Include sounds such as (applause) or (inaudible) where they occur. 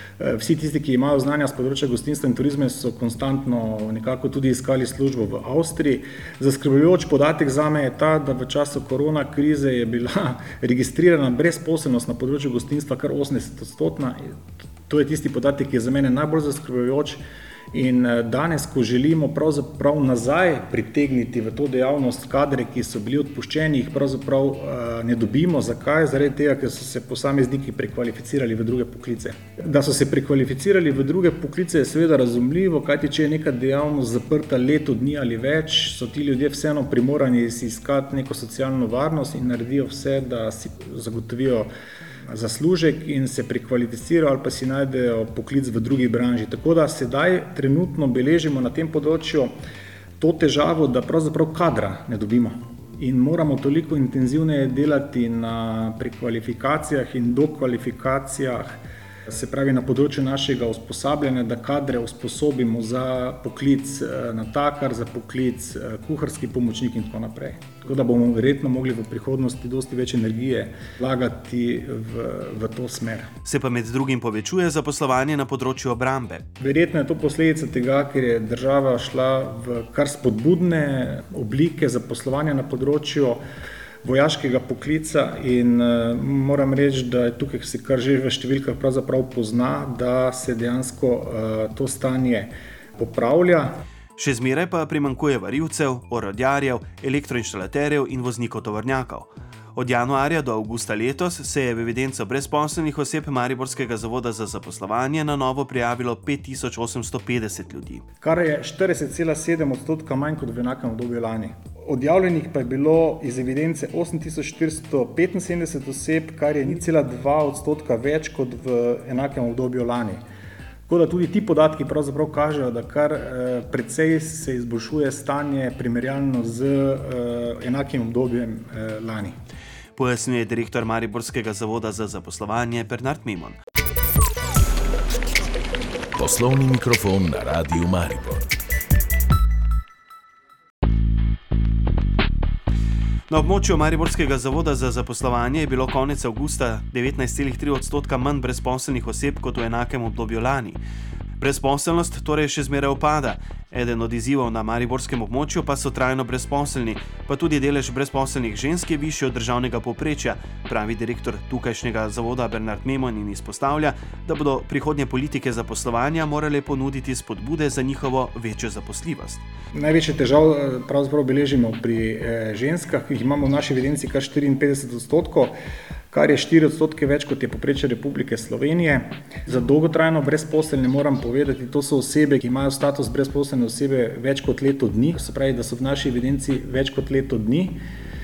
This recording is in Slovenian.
vsi tisti, ki imajo znanja z področja gostinstva in turizma, so konstantno nekako tudi iskali službo v Avstriji. Zaskrbljujoč podatek za me je ta, da v času korona krize je bila (laughs) registrirana brezposelnost na področju gostinstva kar 80 odstotna. To je tisti podatek, ki je za mene najbolj zaskrbljujoč. In eh, danes, ko želimo pravzaprav nazaj pritegniti v to dejavnost kadre, ki so bili odpuščeni, jih pravzaprav eh, ne dobimo. Zakaj? Zaradi tega, ker so se posamezniki prekvalificirali v druge poklice. Da so se prekvalificirali v druge poklice, je seveda razumljivo, kajti če je neka dejavnost zaprta leto dni ali več, so ti ljudje vseeno primorani iskati neko socialno varnost in naredijo vse, da si zagotovijo zaslužek in se prekvalificirajo ali pa si najdejo poklic v drugi branži. Tako da sedaj trenutno beležimo na tem področju to težavo, da pravzaprav kadra ne dobimo. In moramo toliko intenzivneje delati na prekvalifikacijah in dokvalifikacijah, se pravi na področju našega usposabljanja, da kadre usposobimo za poklic eh, natakar, za poklic eh, kuharski pomočnik in tako naprej. Tako da bomo verjetno mogli v prihodnosti dosti več energije vlagati v, v to smer. Se pa med drugim povečuje zaposlovanje na področju obrambe. Verjetno je to posledica tega, ker je država šla v kar spodbudne oblike zaposlovanja na področju vojaškega poklica in uh, moram reči, da je tukaj se kar že v številkah pravzaprav pozna, da se dejansko uh, to stanje popravlja. Še zmeraj pa primankuje varilcev, orodjarjev, elektroinštalaterjev in voznikov tovornjakov. Od januarja do avgusta letos se je v evidenco brezposelnih oseb Mariborskega zavoda za zaposlovanje na novo prijavilo 5850 ljudi. Kar je 40,7 odstotka manj kot v enakem obdobju lani. Odjavljenih pa je bilo iz evidence 8475 oseb, kar je 0,2 odstotka več kot v enakem obdobju lani. Tako da tudi ti podatki pravzaprav kažejo, da kar eh, precej se izboljšuje stanje primerjalno z eh, enakim obdobjem eh, lani pojasnjuje direktor Mariborskega zavoda za zaposlovanje Bernard Mimon. Poslovni mikrofon na Radiu Maribor. Na območju Mariborskega zavoda za zaposlovanje je bilo konec avgusta 19,3 odstotka manj brezposelnih oseb kot v enakem obdobju lani. Brezposelnost torej še zmeraj upada. Eden od izzivov na mariborskem območju pa so trajno brezposelni, pa tudi delež brezposelnih žensk je višji od državnega poprečja, pravi direktor tukajšnjega zavoda Bernard Memon in izpostavlja, da bodo prihodnje politike zaposlovanja morale ponuditi spodbude za njihovo večjo zaposljivost. Največje težave eh, pravzaprav beležimo pri eh, ženskah, ki jih imamo v naši evidenci kar 54 odstotkov kar je 4 odstotke več kot je poprečje Republike Slovenije. Za dolgotrajno brezposelne moram povedati, to so osebe, ki imajo status brezposelne osebe več kot leto dni, se pravi, da so v naši evidenci več kot leto dni.